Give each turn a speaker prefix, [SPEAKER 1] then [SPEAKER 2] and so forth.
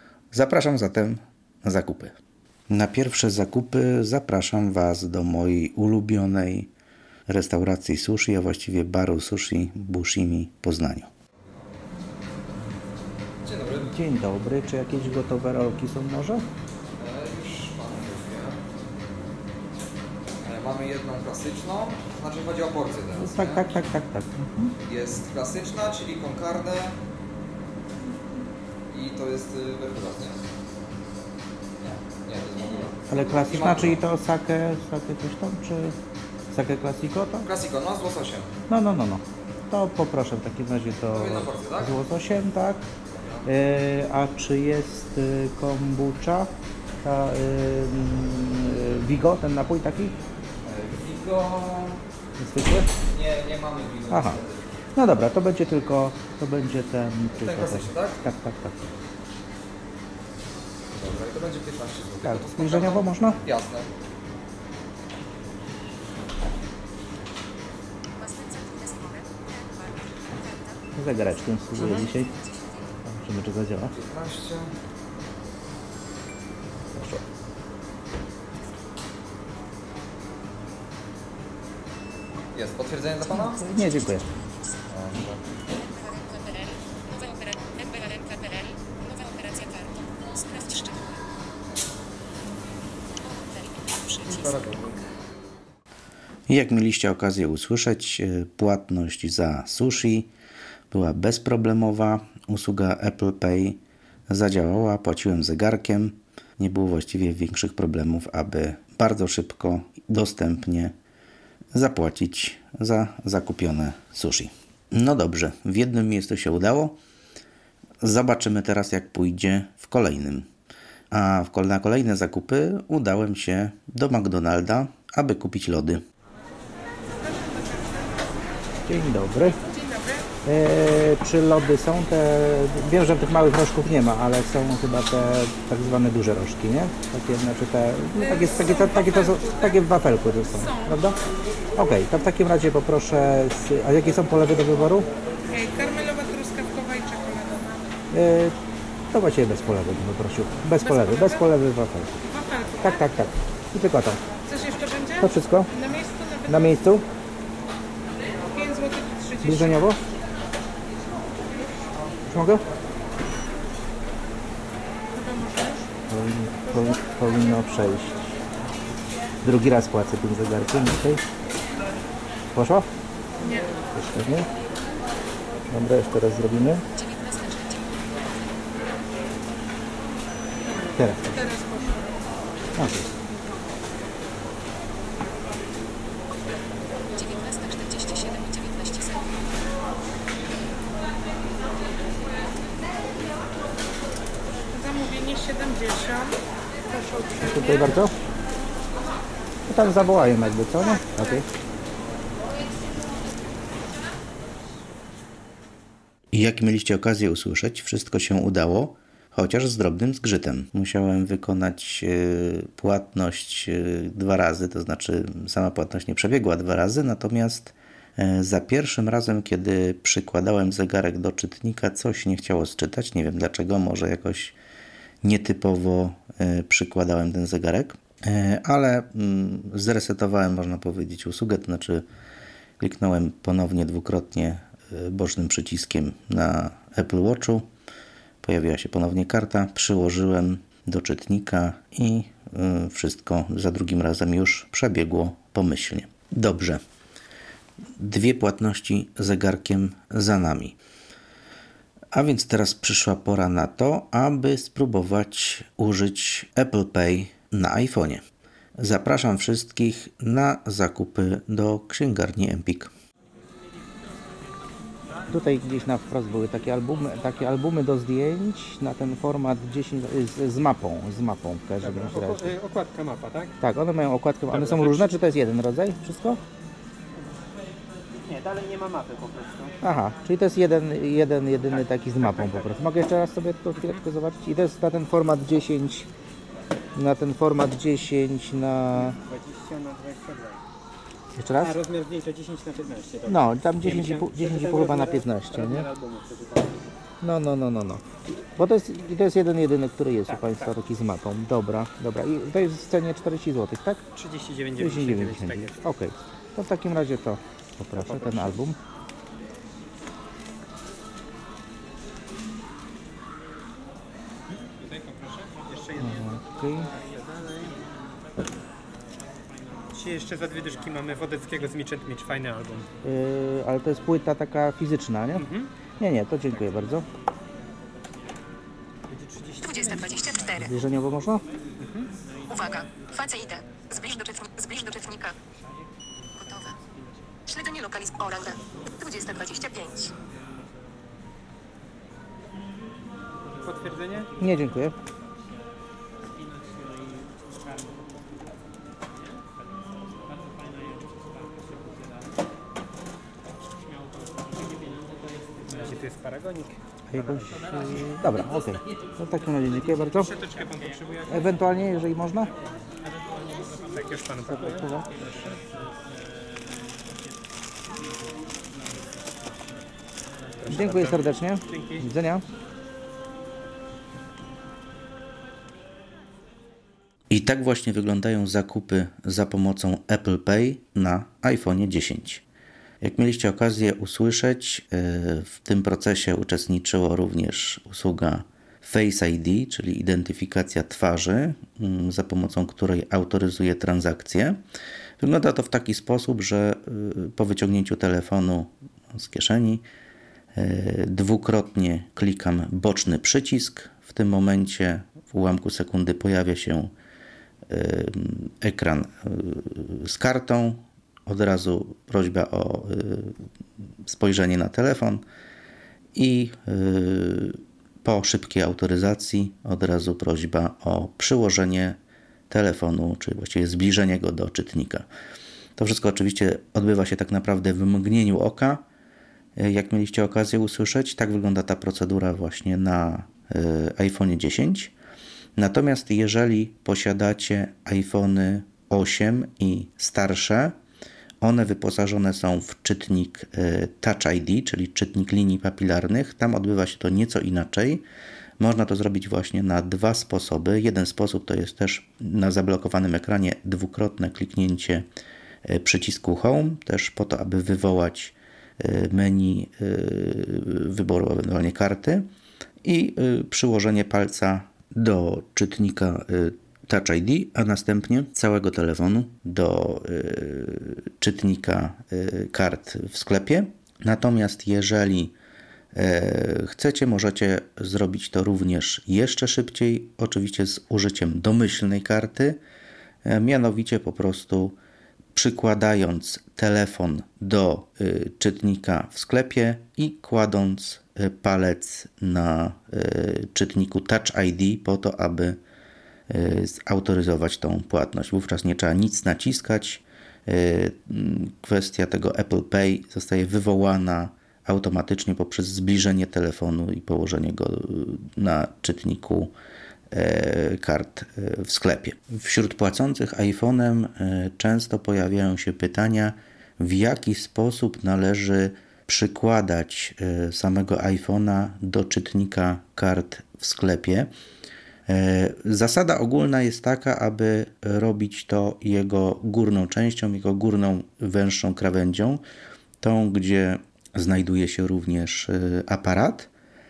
[SPEAKER 1] Zapraszam zatem na zakupy. Na pierwsze zakupy zapraszam Was do mojej ulubionej restauracji sushi, a właściwie baru sushi Bushimi Poznaniu.
[SPEAKER 2] Dzień dobry.
[SPEAKER 1] Dzień dobry. Czy jakieś gotowe rolki są może?
[SPEAKER 2] E, już Panu mówię. E, mamy jedną klasyczną, znaczy chodzi o porcję teraz,
[SPEAKER 1] Tak,
[SPEAKER 2] nie?
[SPEAKER 1] tak, tak, tak, tak. Mhm.
[SPEAKER 2] Jest klasyczna, czyli con carne i to jest y,
[SPEAKER 1] Ale klasyczna, czyli to sake, sake coś tam, czy sake classico to?
[SPEAKER 2] Classico, no z łososiem.
[SPEAKER 1] No, no, no, no. to poproszę w takim razie to
[SPEAKER 2] To jedna porcja, tak?
[SPEAKER 1] z łososiem, tak? E, a czy jest y, kombucha? Ta, y, y, Vigo, ten napój taki?
[SPEAKER 2] Wigo...
[SPEAKER 1] Zwykły?
[SPEAKER 2] Nie, nie mamy wigo.
[SPEAKER 1] Aha. No dobra, to będzie tylko, to będzie ten... tylko
[SPEAKER 2] klasyczny, tak?
[SPEAKER 1] Tak, tak, tak.
[SPEAKER 2] Dobra, i to będzie 15 zł.
[SPEAKER 1] Tak,
[SPEAKER 2] To
[SPEAKER 1] zbliżeniowo można?
[SPEAKER 2] Jasne.
[SPEAKER 1] Zegareczkiem spróbuję dzisiaj. Zobaczymy, czy zadziała.
[SPEAKER 2] 15.
[SPEAKER 1] Proszę.
[SPEAKER 2] Jest potwierdzenie dla Pana?
[SPEAKER 1] Nie, dziękuję. Jak mieliście okazję usłyszeć, e, płatność za sushi była bezproblemowa. Usługa Apple Pay zadziałała, płaciłem zegarkiem. Nie było właściwie większych problemów, aby bardzo szybko, dostępnie zapłacić za zakupione sushi. No dobrze, w jednym miejscu się udało. Zobaczymy teraz, jak pójdzie w kolejnym. A na kolejne zakupy udałem się do McDonalda, aby kupić lody. Dzień dobry. E, czy lody są te. Wiem, że tych małych rożków nie ma, ale są chyba te tak zwane duże rożki, nie? Takie, znaczy te. No, takie, takie, takie, takie, to są, takie w wafelku to są, prawda? Okej, to w takim razie poproszę. Z, a jakie są polewy do wyboru?
[SPEAKER 3] E, Karmelowa, truskawkowa i czekoladowa.
[SPEAKER 1] E, to właściwie bez polewy bym poprosił. Bez polewy, bez polewy w wafelku.
[SPEAKER 3] Wafelku.
[SPEAKER 1] Tak, tak, tak. I tylko to.
[SPEAKER 3] Coś jeszcze będzie?
[SPEAKER 1] To wszystko?
[SPEAKER 3] Na miejscu nawet
[SPEAKER 1] Na miejscu?
[SPEAKER 3] 5 zł 30.
[SPEAKER 1] Zbliżeniowo? Czy mogę? Powin, powi- powinno przejść. Drugi raz płacę tym zegarkiem dzisiaj. Poszło?
[SPEAKER 3] Nie.
[SPEAKER 1] Jeszcze nie. Dobra, jeszcze raz zrobimy.
[SPEAKER 4] 19
[SPEAKER 1] Teraz.
[SPEAKER 3] Teraz poszło.
[SPEAKER 1] Okay.
[SPEAKER 4] 1947 i 19 sekund.
[SPEAKER 3] Zamówienie 70. Proszę uprzejmie.
[SPEAKER 1] Dziękuję bardzo. To tam zawołają jakby, co nie? Okej. I jak mieliście okazję usłyszeć, wszystko się udało, chociaż z drobnym zgrzytem. Musiałem wykonać e, płatność e, dwa razy, to znaczy sama płatność nie przebiegła dwa razy, natomiast e, za pierwszym razem, kiedy przykładałem zegarek do czytnika, coś nie chciało sczytać. Nie wiem dlaczego, może jakoś nietypowo przykładałem ten zegarek, ale mm, zresetowałem, można powiedzieć, usługę, to znaczy kliknąłem ponownie dwukrotnie e, bocznym przyciskiem na Apple Watchu. Pojawiła się ponownie karta, przyłożyłem do czytnika i y, wszystko za drugim razem już przebiegło pomyślnie. Dobrze. Dwie płatności zegarkiem za nami. A więc teraz przyszła pora na to, aby spróbować użyć Apple Pay na iPhone'ie. Zapraszam wszystkich na zakupy do księgarni Empik. Tutaj gdzieś na wprost były takie albumy, takie albumy do zdjęć na ten format 10 z, z mapą, z mapą w każdym razie.
[SPEAKER 5] Oko- y, Okładka mapa, tak?
[SPEAKER 1] Tak, one mają okładkę, one
[SPEAKER 5] Dobra,
[SPEAKER 1] są różne, czy to jest jeden rodzaj? Wszystko?
[SPEAKER 5] Nie, dalej nie ma mapy po prostu.
[SPEAKER 1] Aha, czyli to jest jeden, jeden jedyny taki z mapą po prostu. Mogę jeszcze raz sobie to chwileczkę zobaczyć? I to jest na ten format 10, na ten format 10 na...
[SPEAKER 5] 20 na 22.
[SPEAKER 1] Jeszcze raz?
[SPEAKER 5] A rozmiar zdjęcia 10 na 15. Dobra.
[SPEAKER 1] No, tam
[SPEAKER 5] Nie,
[SPEAKER 1] 10,5
[SPEAKER 5] myślałem,
[SPEAKER 1] 10,5
[SPEAKER 5] przeczytałem
[SPEAKER 1] chyba na
[SPEAKER 5] rozmiar-
[SPEAKER 1] 15, nie? No, no, no, no, no. Bo to jest, to jest jeden jedyny, który jest u
[SPEAKER 5] Tak,
[SPEAKER 1] Państwa
[SPEAKER 5] tak.
[SPEAKER 1] taki z mapą. Dobra, dobra. I to jest w cenie 40 zł, tak?
[SPEAKER 5] 39,99 tak
[SPEAKER 1] 39,99.
[SPEAKER 5] jest.
[SPEAKER 1] Okej. To w takim razie to poproszę, ten album.
[SPEAKER 5] Tutaj poproszę. Jeszcze jedno.
[SPEAKER 1] Okej.
[SPEAKER 5] Dzisiaj jeszcze za dwie dyszki mamy Wodeckiego z Mitch Mitch, fajny album.
[SPEAKER 1] Yy, ale to jest płyta taka fizyczna, nie?
[SPEAKER 5] Mhm.
[SPEAKER 1] Nie, nie, to dziękuję bardzo.
[SPEAKER 5] Będzie 30.
[SPEAKER 4] 2024.
[SPEAKER 1] Zbliżeniowo można?
[SPEAKER 4] Uwaga. Face idę. Zbliż do, czytni- zbliż do czytnika. Gotowe. Śledzenie lokalizm Oranga. 2025.
[SPEAKER 5] Potwierdzenie?
[SPEAKER 1] Nie, dziękuję. E, dobra, okej. No w takim razie dziękuję bardzo.
[SPEAKER 5] Troszeczkę pan potrzebuje?
[SPEAKER 1] Ewentualnie, jeżeli można.
[SPEAKER 5] Tak, już panu podaję.
[SPEAKER 1] Dziękuję serdecznie.
[SPEAKER 5] Dzięki.
[SPEAKER 1] Do widzenia. I tak właśnie wyglądają zakupy za pomocą Apple Pay na iPhone 10. Jak mieliście okazję usłyszeć, yy, w tym procesie uczestniczyła również usługa Face ID, czyli identyfikacja twarzy, mm, za pomocą której autoryzuje transakcje. Wygląda to w taki sposób, że yy, po wyciągnięciu telefonu z kieszeni yy, dwukrotnie klikam boczny przycisk. W tym momencie w ułamku sekundy pojawia się ekran y, z kartą. Od razu prośba o y, spojrzenie na telefon i y, po szybkiej autoryzacji od razu prośba o przyłożenie telefonu, czy właściwie zbliżenie go do czytnika. To wszystko oczywiście odbywa się tak naprawdę w mgnieniu oka. Jak mieliście okazję usłyszeć, tak wygląda ta procedura właśnie na iPhone 10. Natomiast jeżeli posiadacie iPhony 8 i starsze, one wyposażone są w czytnik y, Touch ID, czyli czytnik linii papilarnych. Tam odbywa się to nieco inaczej. Można to zrobić właśnie na dwa sposoby. Jeden sposób to jest też na zablokowanym ekranie dwukrotne kliknięcie y, przycisku Home, też po to, aby wywołać y, menu wyboru ewentualnie karty i przyłożenie palca do czytnika Touch ID, a następnie całego telefonu do y, czytnika y, kart w sklepie. Natomiast jeżeli chcecie, możecie zrobić to również jeszcze szybciej, oczywiście z użyciem domyślnej karty, mianowicie po prostu przykładając telefon do czytnika w sklepie i kładąc E, palec na e, czytniku Touch ID po to, aby e, zautoryzować tą płatność. Wówczas nie trzeba nic naciskać. Kwestia tego Apple Pay zostaje wywołana automatycznie poprzez zbliżenie telefonu i położenie go na czytniku kart w sklepie. Wśród płacących iPhone'em często pojawiają się pytania, w jaki sposób należy przykładać e, samego iPhone'a do czytnika kart w sklepie. E, zasada ogólna jest taka, aby robić to jego górną częścią, jego górną, węższą krawędzią, tą, gdzie znajduje się również e, aparat.